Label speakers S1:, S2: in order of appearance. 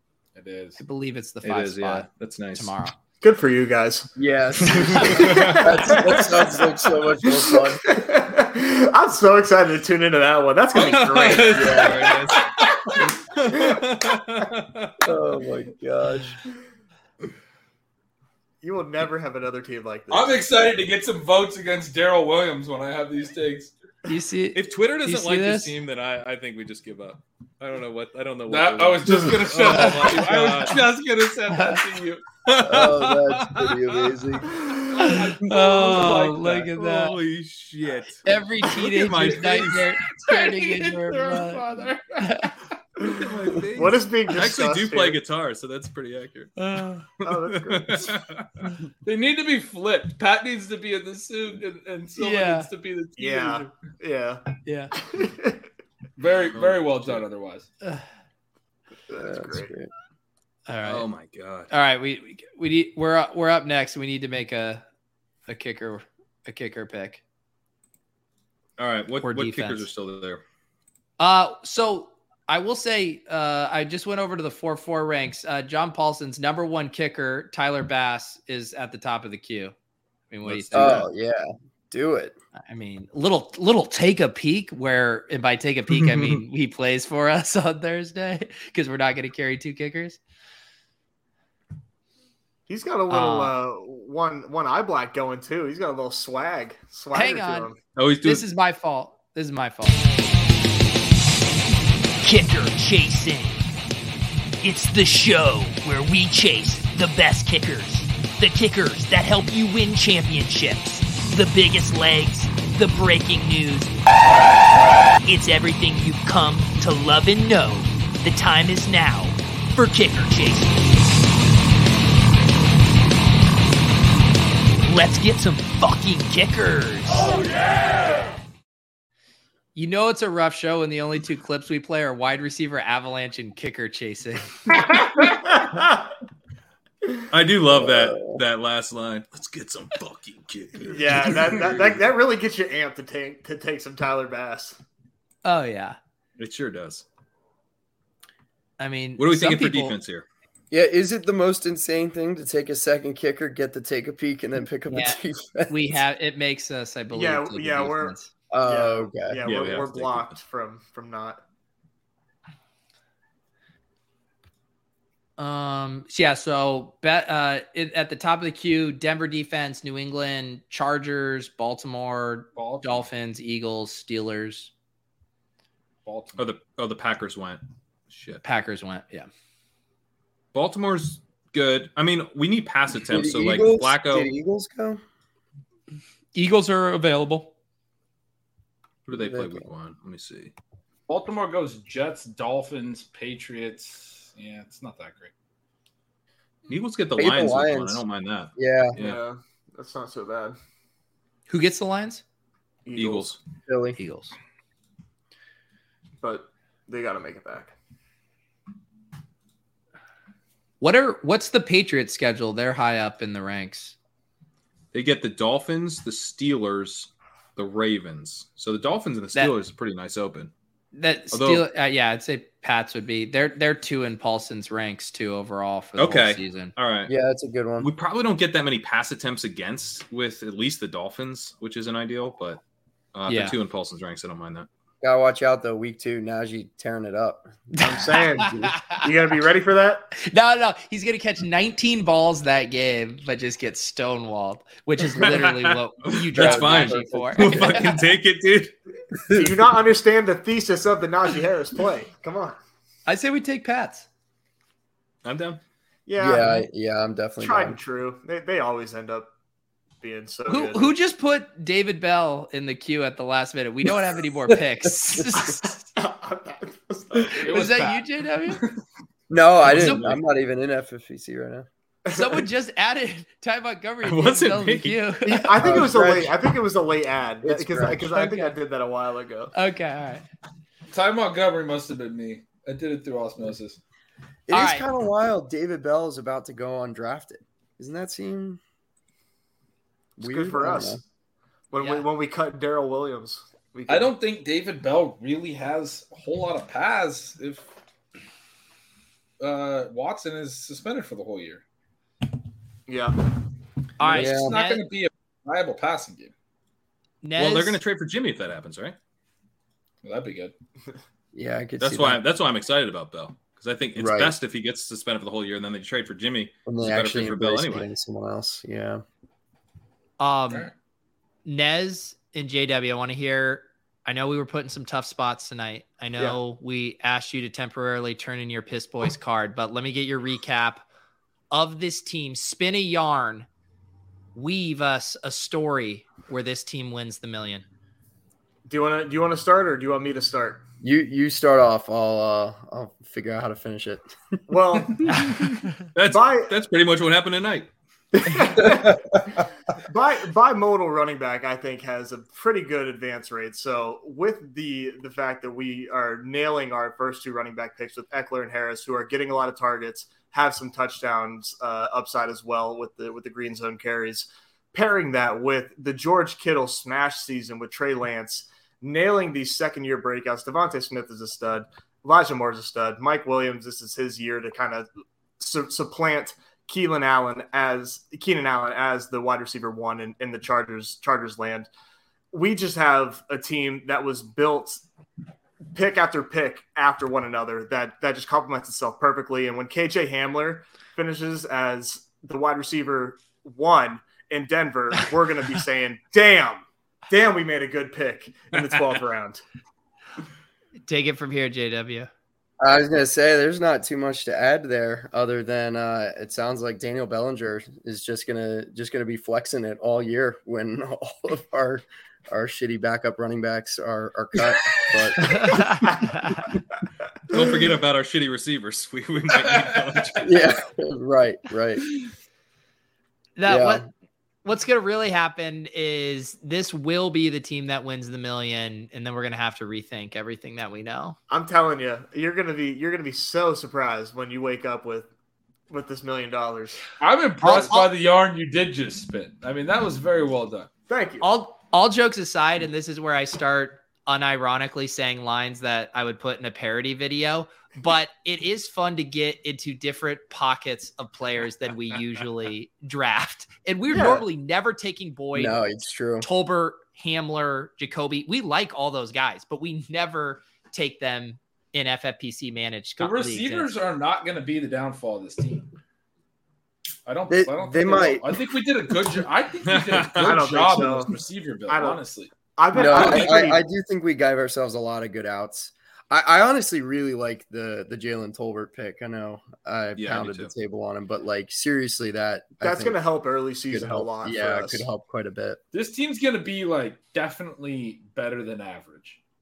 S1: It is.
S2: I believe it's the
S3: It
S2: five
S3: is, yeah.
S2: spot.
S3: That's nice.
S2: Tomorrow.
S4: Good for you guys.
S5: Yes. That's, that sounds like so much more fun.
S4: I'm so excited to tune into that one. That's gonna be great.
S5: Oh my gosh.
S4: You will never have another team like this.
S1: I'm excited to get some votes against Daryl Williams when I have these takes.
S2: You see,
S3: If Twitter
S2: Do you
S3: doesn't
S2: see
S3: like this?
S2: this?
S3: team, then I, I think we just give up. I don't know what I don't know what.
S1: That,
S3: they
S1: I was
S3: want.
S1: just gonna
S3: Oh
S1: send that to
S3: my
S1: you. I was
S3: God.
S1: just gonna send that to you.
S5: Oh, that's pretty amazing.
S2: Oh, look at that.
S3: Holy shit!
S2: Every
S3: my
S2: teenager's
S3: face.
S2: nightmare turning into a run.
S1: father.
S4: What is being
S3: I
S4: discussed?
S3: actually do play
S4: here?
S3: guitar, so that's pretty accurate.
S4: Oh, that's great.
S2: Oh.
S1: They need to be flipped. Pat needs to be in the suit, and, and someone
S2: Yeah.
S1: needs to be the teenager.
S4: Yeah, yeah.
S2: Yeah.
S1: Very,
S5: Oh,
S1: very well done. Otherwise,
S2: All
S4: That's great.
S2: right.
S3: oh my god!
S2: All right, we we- we need we're up we're up next. We need to make a a kicker a kicker pick.
S3: All right, what
S2: Or
S3: what
S2: defense.
S3: kickers are still there?
S2: Uh so I will say uh I just went over to the 4-4 ranks. Uh John Paulson's number 1 kicker, Tyler Bass is at the top of the queue. I mean, what do you
S5: Let's
S2: think?
S5: do that. Oh, yeah, do it.
S2: I mean, little little take a peek where, and by take a peek, I mean he plays for us on Thursday because we're not going to carry two kickers.
S4: He's got a little uh, one one eye black going too. He's got a little swag. Swagger
S2: Hang
S4: To
S2: on.
S4: him.
S2: this is my fault. This is my fault.
S6: Kicker Chasing. It's the show where we chase the best kickers, the kickers that help you win championships, the biggest legs, the breaking news. It's everything you've come to love and know. The time is now for Kicker Chasing. Let's get some fucking kickers.
S2: You know it's a rough show when the only two clips we play are wide receiver avalanche and kicker chasing.
S3: I do love that that last line. Let's get some fucking kickers.
S4: Yeah, that, that, that, that really gets you amped to take to take some Tyler Bass.
S2: oh yeah.
S3: It sure does.
S2: I mean,
S3: What are we
S5: some
S3: thinking
S5: people-
S3: for defense here?
S5: Yeah, is it the most insane thing to take a second kicker, get the take a peek, and then pick up
S2: Yeah,
S5: a defense?
S2: we have it makes us, I believe.
S4: Yeah,
S2: take a
S4: yeah, we're
S2: defense.
S5: Oh,
S4: yeah,
S5: okay.
S4: Yeah,
S5: Yeah, we
S4: we're,
S5: have
S4: we're
S5: to take
S4: blocked from from not.
S2: Um. so yeah. So bet uh it, at the top of the queue: Denver defense, New England Chargers, Baltimore, Dolphins, Eagles, Steelers.
S3: Oh, the oh the Packers went. Shit.
S2: Packers went. Yeah.
S3: Baltimore's good. I mean, we need pass attempts. So like
S5: Eagles-
S3: Flacco,
S5: Did Eagles go?
S2: Eagles are available.
S3: who do they play week one? Let me see.
S1: Baltimore goes Jets, Dolphins, Patriots. Yeah, it's not that great.
S3: Eagles get the
S1: Beat the
S3: Lions, week one.
S1: Lions.
S3: I don't mind that.
S5: Yeah.
S3: Yeah.
S4: that's not so bad.
S2: Who gets the Lions?
S3: Eagles.
S5: Philly.
S2: Eagles.
S4: But they got to make it back.
S2: What are what's the Patriots schedule? They're high up in the ranks.
S3: They get the Dolphins, the Steelers, the Ravens. So the Dolphins and the Steelers is a pretty nice open.
S2: That
S3: Although-
S2: Steel, uh, yeah, I'd say Pats would be. They're they're two in Paulson's ranks too overall for the
S3: Okay.
S2: whole season.
S3: All right.
S5: Yeah, that's a good one.
S3: We probably don't get that many pass attempts against with at least the Dolphins, which isn't ideal, but uh,
S5: Yeah.
S3: they're two in Paulson's ranks. I don't mind that.
S5: Gotta watch out though. Week two, Najee tearing it up.
S4: I'm saying you gotta be ready for that.
S2: No, no, he's gonna catch 19 balls that game, but just get stonewalled, which is literally what you
S3: That's
S2: draft
S3: fine.
S2: Najee for.
S3: We'll fucking take it, dude.
S4: Do you not understand the thesis of the Najee Harris play? Come on.
S2: I say we take Pats.
S3: I'm down.
S4: Yeah.
S5: yeah, I- yeah, I'm definitely.
S4: Tried
S5: down.
S4: and true. They, they always end up being so
S2: Who
S4: good.
S2: who just put David Bell in the queue at the last minute? We don't have any more picks.
S4: was,
S1: was
S2: that you, JW?
S5: No, I
S2: So-
S5: didn't. I'm not even in FFPC right now.
S2: Someone just added Ty Montgomery. and David
S5: wasn't
S2: Bell in the
S5: making-
S2: queue.
S4: I think it was a
S5: Fresh.
S4: late. I think it was a late ad
S5: It's
S4: because
S5: fresh.
S4: because I think I did that a while ago.
S2: Okay, all right.
S1: Ty Montgomery must have been me. I did it through osmosis.
S5: It is
S1: All right.
S5: kind of wild. David Bell is about to go undrafted. Doesn't that seem
S4: It's
S5: weird
S4: good for
S5: I don't
S4: us.
S5: know.
S4: When we when we cut Daryl Williams, we
S1: I don't think David Bell really has a whole lot of paths if uh, Watson is suspended for the whole year.
S4: Yeah.
S2: All right,
S1: It's just not
S2: Ned-
S1: going to be a viable passing game.
S3: Well, they're
S2: Nez-
S3: going to trade for Jimmy if that happens, right?
S1: that'd be good.
S5: Yeah, I could.
S3: That's
S5: see
S3: why.
S5: that.
S3: That's why I'm excited about Bell because I think it's
S5: Right.
S3: best if he gets suspended for the whole year and then they trade for Jimmy.
S5: When
S3: It's
S5: they
S3: a better
S5: actually
S3: fit for Bell
S5: embrace
S3: anyway.
S5: getting someone else. Yeah.
S2: Um, Nez and JW, I want to hear. I know we were put in some tough spots tonight. I know we asked you to temporarily turn in your Piss Boys card, but let me get your recap of this team. Spin a yarn, weave us a story where this team wins the million.
S4: Do you want to do you want to start or do you want me to start?
S5: You you start off. I'll uh I'll figure out how to finish it.
S4: Well,
S3: That's that's pretty much what happened tonight.
S4: bi- bimodal running back, I think, has a pretty good advance rate. So with the the fact that we are nailing our first two running back picks with Eckler and Harris, who are getting a lot of targets, have some touchdowns uh, upside as well with the with the green zone carries. Pairing that with the George Kittle smash season with Trey Lance nailing these second year breakouts. Devontae Smith is a stud. Elijah Moore's a stud. Mike Williams, this is his year to kind of su- supplant Keelan Allen as Keenan Allen as the wide receiver one in, in the Chargers Chargers land. We just have a team that was built pick after pick after one another that that just complements itself perfectly. And when KJ Hamler finishes as the wide receiver one in Denver, we're gonna be saying, "Damn, damn, we made a good pick in the 12th round."
S2: Take it from here, JW.
S5: I was gonna say there's not too much to add there, other than uh, it sounds like Daniel Bellinger is just gonna just gonna be flexing it all year when all of our our shitty backup running backs are are cut. But
S3: Don't forget about our shitty receivers. We, we might need
S5: yeah, right, right.
S2: That
S5: Yeah.
S2: what what's gonna really happen is this will be the team that wins the million, and then we're gonna have to rethink everything that we know.
S4: I'm telling you, you're gonna be you're gonna be so surprised when you wake up with with this million dollars.
S1: I'm impressed by the yarn you did just spin. I mean, that was very well done.
S4: Thank you.
S2: All all jokes aside, and this is where I start unironically saying lines that I would put in a parody video, but it is fun to get into different pockets of players than we usually draft. And we're
S5: Yeah.
S2: normally never taking Boyd,
S5: No, it's true.
S2: Tolbert, Hamler, Jacoby. We like all those guys, but we never take them in FFPC managed
S1: The
S2: co- leagues.
S1: receivers are not going to be the downfall of this team. I don't.
S5: They-
S1: I don't
S5: they
S1: think
S5: might.
S1: I think we did a good job. I think we did a
S4: I don't
S1: good
S4: think
S1: job
S4: so.
S1: in this receiver bill.
S4: I don't-
S1: Honestly,
S4: I've been-
S5: no,
S4: I've
S5: I,
S4: been
S5: I,
S4: pretty-
S5: I do think we gave ourselves a lot of good outs. I, I honestly really like the the Jalen Tolbert pick. I know I
S4: me
S5: pounded the table on him, but like seriously, that I
S4: That's
S5: think
S4: gonna help early
S5: could
S4: season
S5: help-
S4: a lot.
S5: Yeah,
S4: for
S5: it
S4: us.
S5: could help quite a bit.
S1: this team's going to be like definitely better than average.